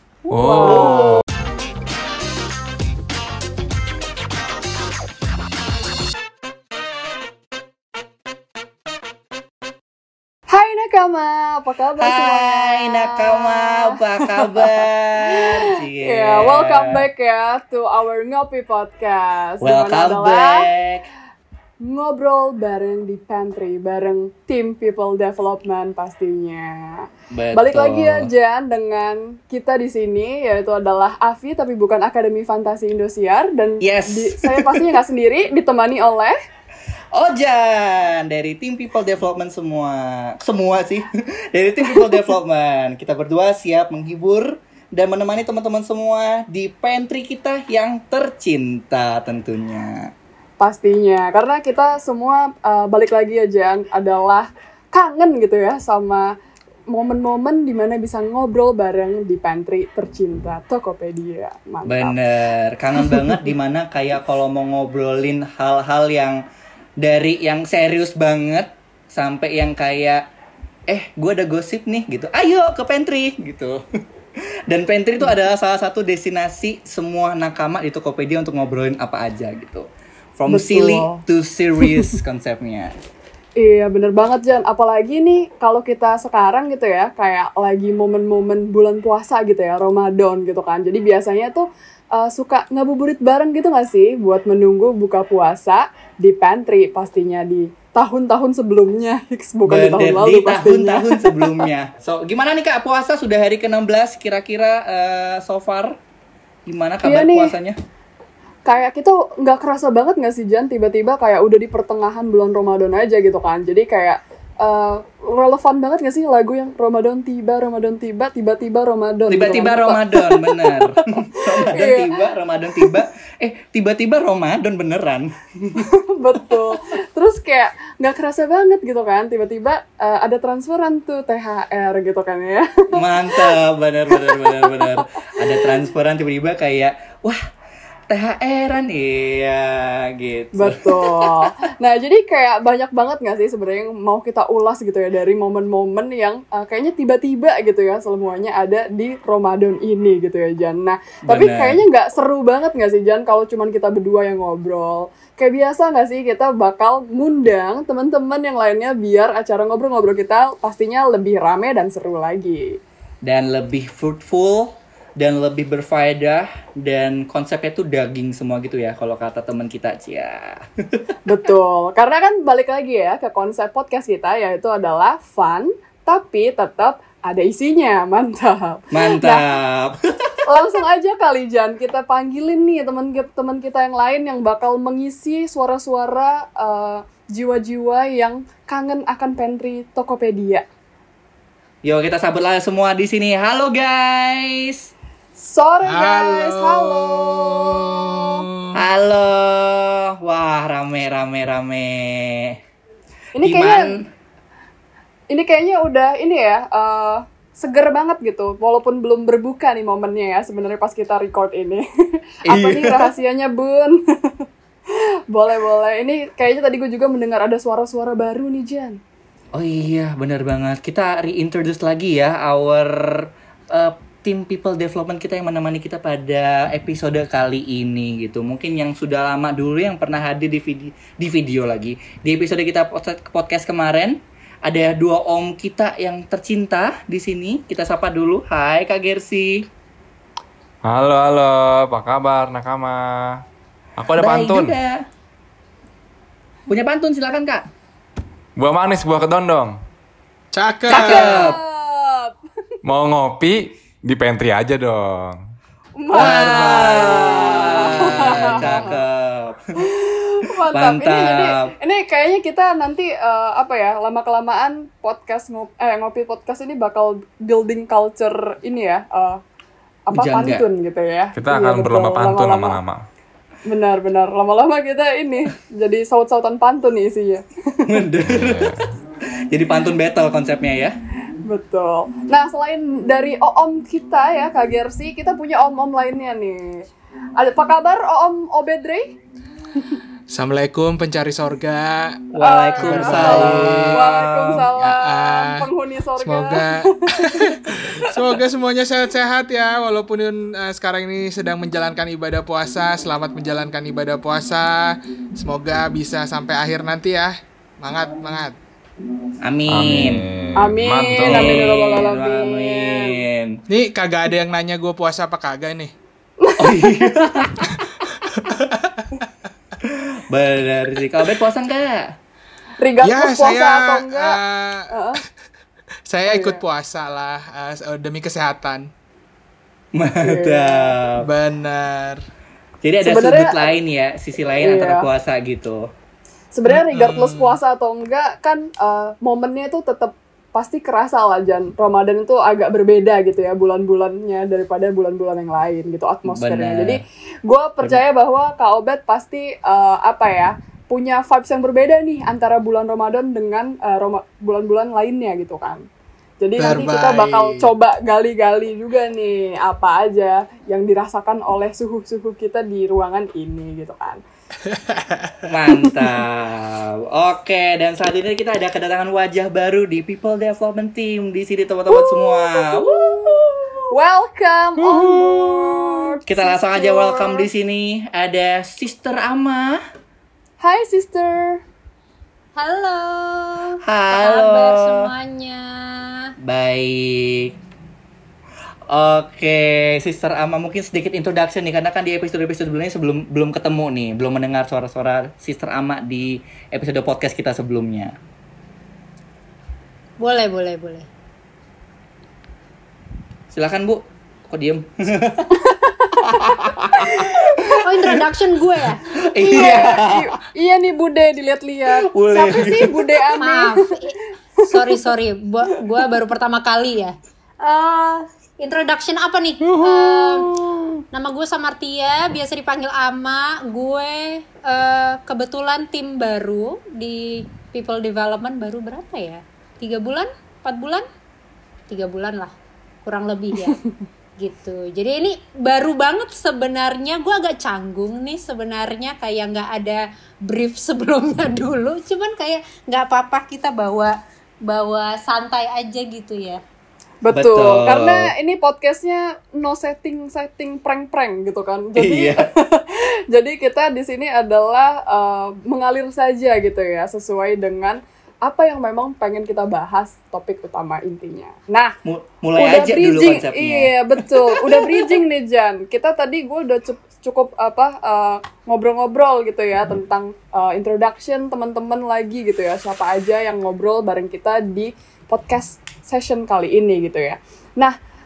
Oh. Hai Nakama, apa kabar Hai semuanya? Nakama, apa kabar? Cie. Ya, welcome back ya to our Ngopi Podcast. Welcome adalah back. Ngobrol bareng di pantry, bareng tim people development pastinya. Betul. Balik lagi ya Jan dengan kita di sini yaitu adalah Avi tapi bukan Akademi Fantasi Indosiar dan Yes. di- saya pastinya nggak sendiri ditemani oleh Ojan dari tim People Development semua. Semua sih. dari tim People Development. Kita berdua siap menghibur dan menemani teman-teman semua di pantry kita yang tercinta tentunya. Pastinya. Karena kita semua uh, balik lagi ya Jan adalah kangen gitu ya sama momen-momen di mana bisa ngobrol bareng di pantry tercinta Tokopedia. Mantap. Bener, kangen banget di mana kayak kalau mau ngobrolin hal-hal yang dari yang serius banget sampai yang kayak eh gue ada gosip nih gitu, ayo ke pantry gitu. Dan pantry itu adalah salah satu destinasi semua nakama di Tokopedia untuk ngobrolin apa aja gitu. From Betul. silly to serious konsepnya. Iya bener banget Jan apalagi nih kalau kita sekarang gitu ya kayak lagi momen-momen bulan puasa gitu ya Ramadan gitu kan jadi biasanya tuh uh, suka ngabuburit bareng gitu gak sih buat menunggu buka puasa di pantry pastinya di tahun-tahun sebelumnya bukan di tahun Bener, lalu di pastinya tahun-tahun sebelumnya. So, gimana nih Kak puasa sudah hari ke-16 kira-kira eh, so far gimana kabar Iya nih. puasanya? Kayak kita nggak kerasa banget nggak sih Jan tiba-tiba kayak udah di pertengahan bulan Ramadan aja gitu kan jadi kayak eh, relevan banget nggak sih lagu yang Ramadan tiba Ramadan tiba tiba-tiba Ramadan gitu Tiba-tiba kan. Ramadan, bener. Ramadan Iya. tiba, Ramadan tiba. Eh, tiba-tiba Ramadan beneran. betul terus kayak nggak kerasa banget gitu kan tiba-tiba eh, ada transferan tuh THR gitu kan ya Mantap, bener, bener, bener, bener. Ada transferan tiba-tiba kayak, wah, THR-an iya gitu. Betul. Nah, jadi kayak banyak banget nggak sih sebenarnya yang mau kita ulas gitu ya dari momen-momen yang uh, kayaknya tiba-tiba gitu ya semuanya ada di Ramadan ini gitu ya Jan. Nah, tapi Bener. kayaknya nggak seru banget nggak sih Jan kalau cuman kita berdua yang ngobrol. Kayak biasa nggak sih kita bakal ngundang teman-teman yang lainnya biar acara ngobrol-ngobrol kita pastinya lebih rame dan seru lagi. Dan lebih fruitful dan lebih berfaedah dan konsepnya tuh daging semua gitu ya kalau kata teman kita Cia. Betul, karena kan balik lagi ya ke konsep podcast kita yaitu adalah fun tapi tetap ada isinya, mantap. Mantap. Langsung aja kali Jan, kita panggilin nih teman-teman kita yang lain yang bakal mengisi suara-suara eh, jiwa-jiwa yang kangen akan pantry Tokopedia. Yuk kita sambut lah semua di sini. Halo guys. Sore guys, halo. Halo. Wah, rame rame rame. Ini kayaknya ini kayaknya udah ini ya eh, seger banget gitu walaupun belum berbuka nih momennya ya sebenarnya pas kita record ini apa Iya. nih rahasianya bun boleh boleh ini kayaknya tadi gue juga mendengar ada suara-suara baru nih Jan Oh iya, benar banget. Kita reintroduce lagi ya our uh, tim people development kita yang menemani kita pada episode kali ini gitu. Mungkin yang sudah lama dulu yang pernah hadir di video di video lagi. Di episode kita pod- podcast kemarin ada dua om kita yang tercinta di sini. Kita sapa dulu. Hai Kak Gersi. Halo, halo, apa kabar nakama? Aku ada Baik pantun. juga. Punya pantun silakan Kak. Buah manis, buah kedondong. Cakep. Cakep. Mau ngopi di pantry aja dong. Wah, cakep. mantap. Ini jadi Mantap. ini kayaknya kita nanti eh, apa ya lama kelamaan podcast ngop eh ngopi podcast ini bakal building culture ini ya eh, apa Jangga. pantun gitu ya. Kita Iya, akan betul. berlomba pantun Lama-lama. lama-lama. Benar-benar lama-lama kita ini jadi saut-sautan pantun nih isinya. Bener. Jadi pantun battle konsepnya ya. Betul. Nah, selain dari om kita ya, Kak Gersi, kita punya om-om lainnya nih. Ada apa kabar Om Obedre? Assalamualaikum pencari sorga. Waalaikumsalam. Waalaikumsalam, Ah, penghuni sorga. Semoga semoga semuanya sehat-sehat ya walaupun eh, sekarang ini sedang menjalankan ibadah puasa. Selamat menjalankan ibadah puasa. Semoga bisa sampai akhir nanti ya. Mangat, mangat. Amin. Amin, amin, ya alamin. Amin. Nih kagak ada yang nanya gue puasa apa kagak nih. Benar sih. Kalau Bet puasa enggak? Regardless puasa saya atau enggak. eh, Heeh. saya ikut puasa lah eh, demi kesehatan. Mantap. Benar. Jadi ada Sebenarnya- sudut lain ya, sisi lain Iya. antara puasa gitu. Sebenarnya regardless puasa atau enggak kan eh, momennya itu tetap pasti kerasa lah Jan. Ramadan itu agak berbeda gitu ya bulan-bulannya daripada bulan-bulan yang lain gitu atmosfernya. Benar. Jadi gue percaya bahwa Kak Obet pasti eh, apa ya punya vibes yang berbeda nih antara bulan Ramadan dengan Roma- bulan-bulan lainnya gitu kan. Jadi nanti kita Terbaik. bakal coba gali-gali juga nih apa aja yang dirasakan oleh suhu-suhu kita di ruangan ini gitu kan. Mantap. Oke, dan saat ini kita ada kedatangan wajah baru di People Development Team di sini teman-teman semua. Welcome on board. Kita langsung aja welcome di sini. Ada Sister Ama. Hai sister. Halo. Apa Halo. kabar semuanya? Baik. Oke, Sister Ama mungkin sedikit introduction nih karena kan di episode-episode sebelumnya sebelum belum ketemu nih, belum mendengar suara-suara Sister Ama di episode podcast kita sebelumnya. Boleh, boleh, boleh. Silakan Bu. Kok diem? Oh, introduction gue ya? Iya, i- iya nih Bude dilihat-lihat. Siapa sih Bude aneh? Maaf. Sorry, sorry. Gua, gua baru pertama kali ya. Eh, introduction apa nih? Eh, nama gue Samartia, biasa dipanggil Ama. Gue eh, kebetulan tim baru di People Development baru berapa ya? Tiga bulan? Empat bulan? Tiga bulan lah, kurang lebih ya. gitu. Jadi ini baru banget sebenarnya. Gue agak canggung nih sebenarnya kayak nggak ada brief sebelumnya dulu. Cuman kayak nggak apa-apa kita bawa bawa santai aja gitu ya. Betul. Betul. Karena ini podcastnya no setting setting prank-prank gitu kan. Jadi Iya. jadi kita di sini adalah eh, mengalir saja gitu ya sesuai dengan apa yang memang pengen kita bahas topik utama intinya. Nah, Mu- mulai udah aja dulu bridging, konsepnya. iya betul. Udah bridging nih Jan. Kita tadi gue udah cu- cukup apa eh, ngobrol-ngobrol gitu ya tentang eh, introduction teman-teman lagi gitu ya. Siapa aja yang ngobrol bareng kita di podcast session kali ini gitu ya. Nah,